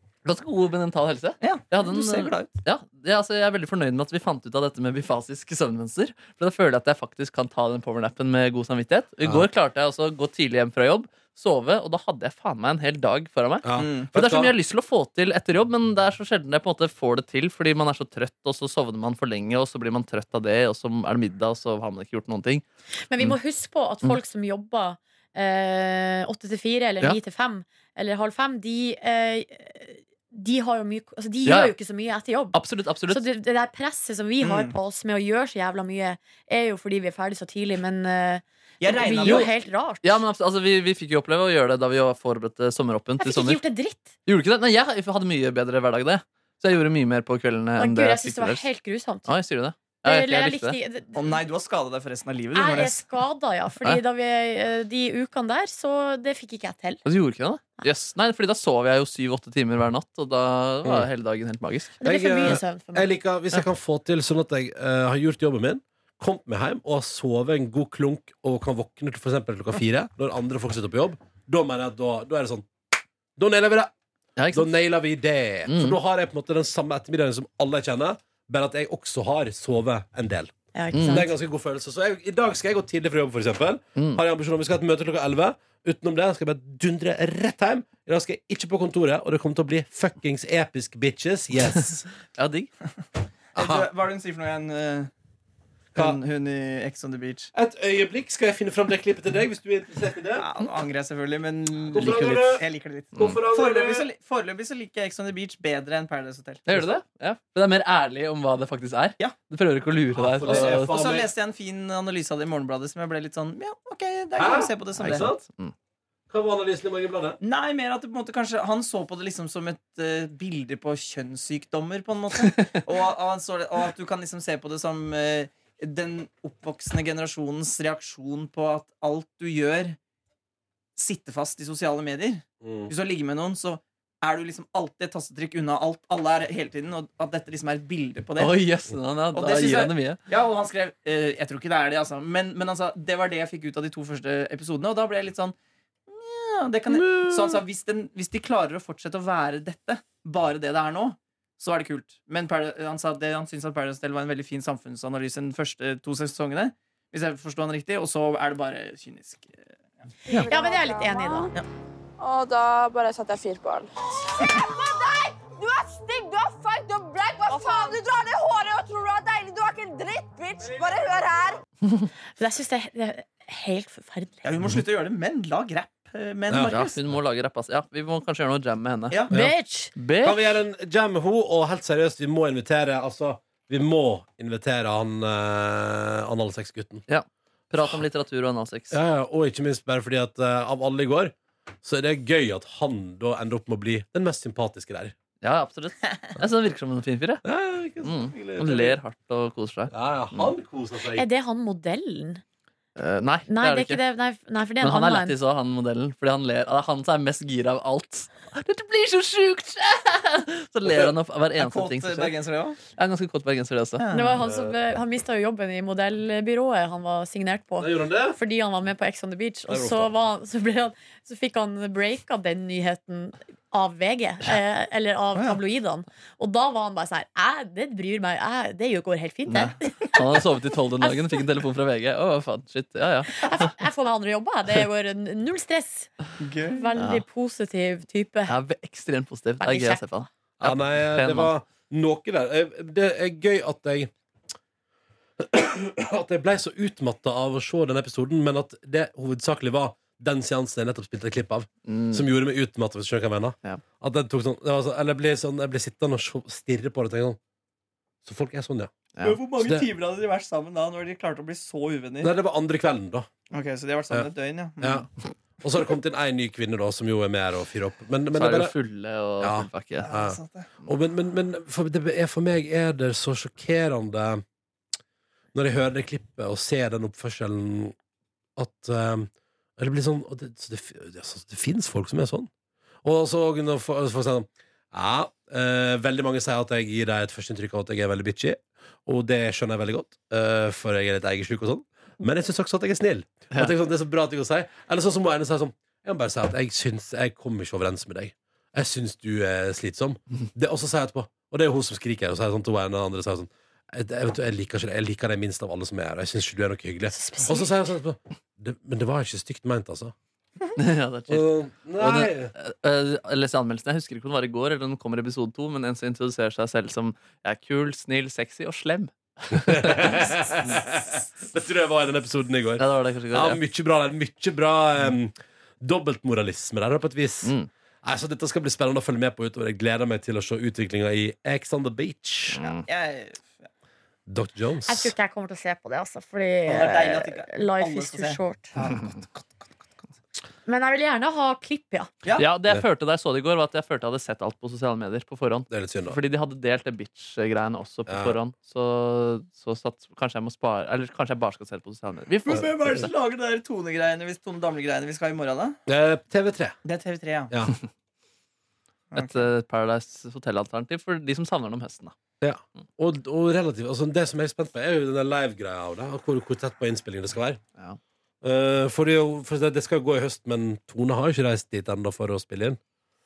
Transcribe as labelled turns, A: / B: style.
A: Ganske god mental helse.
B: Ja,
A: Jeg hadde
B: du
A: en-
B: ser glad ut.
A: Ja, jeg, altså, jeg er veldig fornøyd med at vi fant ut av dette med bifasisk søvnmønster. For da føler jeg at jeg faktisk kan ta den powernappen med god samvittighet. I
C: Ja.
A: går klarte jeg også å gå tidlig hjem fra jobb, sove, og da hadde jeg faen meg en hel dag foran meg.
C: Ja.
B: Mm.
A: For Det er så mye jeg har lyst til å få til etter jobb, men det er så sjelden jeg på en måte får det til. Fordi man er så trøtt, og så sovner man for lenge, og så blir man trøtt av det, og så er det middag, og så har man ikke gjort noen ting.
D: Men vi må huske på at folk som jobber eh, åtte til fire, eller
A: Ja.
D: ni til fem, eller halv fem, de, eh, de, har jo mye, altså, de
A: Ja, ja.
D: gjør jo ikke så mye etter jobb.
A: Absolutt, absolutt.
D: Så det, det der presset som vi har
B: Mm.
D: på oss med å gjøre så jævla mye, er jo fordi vi er ferdig så tidlig, men eh,
B: Jeg
D: vi
B: regna
D: gjør jo helt rart.
A: Ja, men abs- altså, vi, vi fikk jo oppleve å gjøre det da vi jo forberedte sommeråpent til
D: Jeg fikk ikke
A: sommer.
D: gjort en dritt.
A: Gjorde du ikke det? Nei, jeg hadde mye bedre hverdag det. Så jeg gjorde mye mer på kveldene
D: Å,
A: enn
D: Gud,
A: det
D: jeg
A: jeg
D: syns
A: fikk
D: det var
A: ellers.
D: helt grusomt.
A: Å, jeg sier du det? Ja, jeg,
D: Det-
A: jeg likte det.
D: likte- det-
B: Å nei, du har skada deg for resten av livet. Du,
D: Jeg er
B: Nordnes.
D: skada, ja.
A: Hæ?
D: Fordi da vi, eh, de ukene der, så det fikk ikke jeg til.
A: Og du gjorde ikke det, da? Yes. Nei, fordi da sov jeg jo syv-åtte timer hver natt, og da var hele dagen helt magisk.
D: Det ble
C: Jeg,
D: for
C: eh,
D: mye søvn for
C: Jeg
D: meg.
C: liker, hvis jeg kan få til sånn at jeg eh, har gjort jobben min, kommet meg hjem og har sovet en god klunk og kan våkne til for eksempel klokka fire, når andre folk sitter på jobb, da mener jeg at da, da er det sånn Da nailer vi det!
A: Ja, ikke
C: Da
A: sant?
C: nailer vi det.
A: Mm.
C: For da har jeg på en måte den samme ettermiddagen som alle jeg kjenner, bare at jeg også har sovet en del.
D: Ja,
A: Mm.
D: ikke
C: Det er
D: sant?
C: en ganske god følelse. Så jeg, i dag skal jeg gå tidlig fra jobb, for eksempel.
A: Mm.
C: Har jeg ambisjon om vi skal ha et møte klokka 11. Utenom det skal jeg bare dundre rett hjem. I dag skal jeg ikke på kontoret, og det kommer til å bli fuckings episk bitches. Yes.
A: Ja, digg.
B: Eh, du, Hva er det hun sier for noe igjen? eh, Hun, hun i Ex on the Beach.
C: Et øyeblikk skal jeg finne fram det klippet til deg, hvis du er interessert i det.
B: Ja, nå angrer jeg selvfølgelig, men
C: Hvorfor
B: liker det
C: angrer
B: litt.
C: du?
B: jeg liker det litt.
C: Hvorfor angrer du?
B: Foreløpig så, li- foreløpig så liker jeg Ex on the Beach bedre enn Paradise Hotel.
A: Gjør du det? Ja. Men det er mer ærlig om hva det faktisk er?
B: Ja.
A: Du prøver ikke å lure deg?
C: for det er
A: til å-
B: Og så
C: meg.
B: leste jeg en fin analyse av det i Morgenbladet som jeg ble litt sånn Ja, ok, det er
C: Hæ?
B: greit å se på det som
C: Ikke
B: det.
C: sant?
A: Mm.
C: Hva var analysen i Morgenbladet?
B: Nei, mer at det på en måte kanskje Han så på det liksom som et eh, bilde på kjønnssykdommer, på en måte. og, og, han så det, og at du kan liksom se på det som eh, den oppvoksende generasjonens reaksjon på at alt du gjør, sitter fast i sosiale medier. Hvis du har ligget med noen, så er du liksom alltid et tastetrykk unna alt. Alle er hele tiden, og at dette liksom er et bilde på det.
A: Oi, jøss, ja, da
B: Og det synes
A: gir
B: jeg-
A: han det mye.
B: Ja, og han skrev eh, Jeg tror ikke det er det, altså. Men, men altså, det var det jeg fikk ut av de to første episodene, og da ble jeg litt sånn «Nja, det kan jeg. Så han sa hvis, den, hvis de klarer å fortsette å være dette, bare det det er nå, så er det kult. Men Parad- han sa at det, han syntes at Paradise Hotel var en veldig fin samfunnsanalyse den første to sesongene. Hvis jeg forstår han riktig. Og så er det bare kynisk.
C: Mm.
D: Ja, men det er jeg litt enig i, da.
E: Og da bare satte jeg fyr på den. Du er stygg, du er feig, du er black. Hva faen? Du drar ned håret og tror du er deilig. Du er ikke en dritt, bitch. Bare hør her.
D: Men jeg syns det er- det er helt forferdelig.
B: Ja, hun må slutte å gjøre det, men lag rap. eh, Men,
C: Ja.
A: Ja,
B: Markus.
A: hun må lage rappass. Ja, vi må kanskje gjøre noe jam med henne.
B: Ja.
D: Bitch!
C: Kan
A: B.
C: vi gjøre en jam med henne, og helt seriøst, vi må invitere Altså, vi må invitere han uh, analsexgutten.
A: Prat om litteratur og analsex.
C: Ja, ja, og ikke minst bare fordi at eh, av alle i går, så er det gøy at han da ender opp med å bli den mest sympatiske der.
A: Ja, absolutt. Jeg synes han virker som en fin fyr. jeg.
C: Ja, ikke sant?
A: Mm.
C: Hyggelig.
A: Han ler hardt og koser seg.
C: Ja, ja, han koser seg.
D: Er det han modellen?
A: Eh, nei,
D: Nei, det er ikke det. Nei, nei for det
A: Men
D: er en
A: han er
D: annen.
A: lættis òg, han modellen. Fordi han ler. Det er han som er mest gira av alt. Dette blir så sjukt! Så ler han av hver eneste
B: Kåt eh,
A: ting som skjer.
B: bergenser, det òg.
A: Jeg er ganske kåt bergenser, det også.
D: Det var han som eh, Han mista jo jobben i modellbyrået han var signert på.
C: Da gjorde han det?
D: Fordi han var med på Ex on the Beach. Og
C: Det er
D: så,
C: rått, da.
D: var, han- så, ble han, så fikk han breaka den nyheten av VG, eh, eller av
B: Å, ja.
D: tabloidene. Og da var han bare sånn her "Æ, Det bryr meg. Æ, det jo går helt fint,
A: Nei.
D: det.
A: Han hadde sovet i tolv den dagen, fikk en telefon fra VG. Å, faen, shit, ja, ja
D: Jeg, får- jeg får meg andre jobber. jeg. Det går n- null stress. Veldig positiv type.
A: Jeg er ve- ekstremt positiv. Det er
D: Veldig
A: gøy å
D: kjekk,
A: se på han.
C: Ja, nei, eh, det var noe der. Eh, Det er gøy at jeg At jeg ble så utmatta av å se den episoden, men at det hovedsakelig var den seansen jeg nettopp spilte et klipp av,
A: Mm.
C: som gjorde meg utmatta. Hvis du skjønner hva jeg mener.
A: Ja.
C: At den tok sånn, det var sånn Eller jeg ble, sånn, jeg ble sittende og se- stirre på det og tenke sånn Så folk er sånn, ja.
A: Ja.
B: Men Hvor mange
C: Så det-
B: timer hadde de vært sammen da, når de klarte å bli så uvenner?
C: Nei, det var andre kvelden, da.
B: Ok, Så de har vært sammen et døgn, ja. Mm.
C: Ja. Og så har det kommet inn ei ny kvinne, da, som jo er med her og fyrer opp. Men, men
A: Så er
C: det
A: de
C: bare-
A: jo fulle og
C: Ja.
A: full pakke.
C: Ja.
B: det er sant, det.
C: Og, men men, men for, det er, for meg er det så sjokkerende når jeg hører det klippet og ser den oppførselen, at eh, Det blir sånn og Det, så det, det, er sånn- det fins folk som er sånn. Og så når fo- folk sier sånn Ja, eh, veldig mange sier at jeg gir deg et førsteinntrykk av at jeg er veldig bitchy, og det skjønner jeg veldig godt, eh, for jeg er litt eiersjuk og sånn. Men jeg syns også at jeg er snill. At jeg, sånn, det er så bra at jeg kan si Eller sånn som hun ene sier sånn Jeg må bare si at jeg syns jeg kommer ikke overens med deg. Jeg syns du er slitsom. Det, og så sier jeg etterpå Og det er jo hun som skriker og sier sånn til henne, og den andre sier sånn jeg, jeg, vet du, jeg liker ikke det. Jeg liker deg minst av alle som er her. og Jeg syns ikke du er noe hyggelig. Og så sier jeg sånn etterpå det, Men det var ikke stygt meint, altså.
A: ja, det er chill.
C: Og-
A: Og
C: nei.
A: det- eh, eh, les i anmeldelsen. Jeg husker ikke om det var i går, eller om det kommer i episode to, men en som introduserer seg selv som jeg er kul, snill, sexy og slem.
C: det tror jeg var i den episoden i går.
A: Ja, det var det kanskje i
C: Ja,
A: går. Ja.
C: mye bra der. Mye bra em, dobbeltmoralisme der, da, på et vis.
A: Mm.
C: Nei, så dette skal bli spennende å følge med på utover. Jeg gleder meg til å se utviklinga i Ex on the Beach.
A: Mm.
B: Jeg,
C: Dr. Jones.
D: Jeg tror ikke jeg kommer til å se på det, altså. Fordi
B: det er deilig at ikke
D: eh, life
B: alle
D: is
B: skal
D: too
B: se.
D: short. Men jeg vil gjerne ha klipp, ja.
A: Ja, Det jeg følte da jeg så det i går, var at jeg følte jeg hadde sett alt på sosiale medier på forhånd.
C: Det er litt synd, da.
A: Fordi de hadde delt det bitch-greiene også på
C: Ja.
A: forhånd. Så, så satt, kanskje jeg må spare Eller kanskje jeg bare skal se det på sosiale medier. Vi får
C: Men
A: se.
C: hvem er det
A: Vi får se.
B: Lager det der tonegreiene hvis Tone Damli-greiene vi skal ha i morgen, da?
C: Eh, TV3.
B: Det er TV3, ja.
C: Ja.
A: Et eh, Paradise Hotel-alternativ for de som savner den om høsten. Da.
C: Og, og relativt, altså det som jeg er spent på, er jo den der live-greia av det. Og hvor, hvor tett på innspillingen det skal være.
A: Ja.
C: Eh, for det, er jo- for det, det skal jo gå i høst, men Tone har jo ikke reist dit ennå for å spille inn.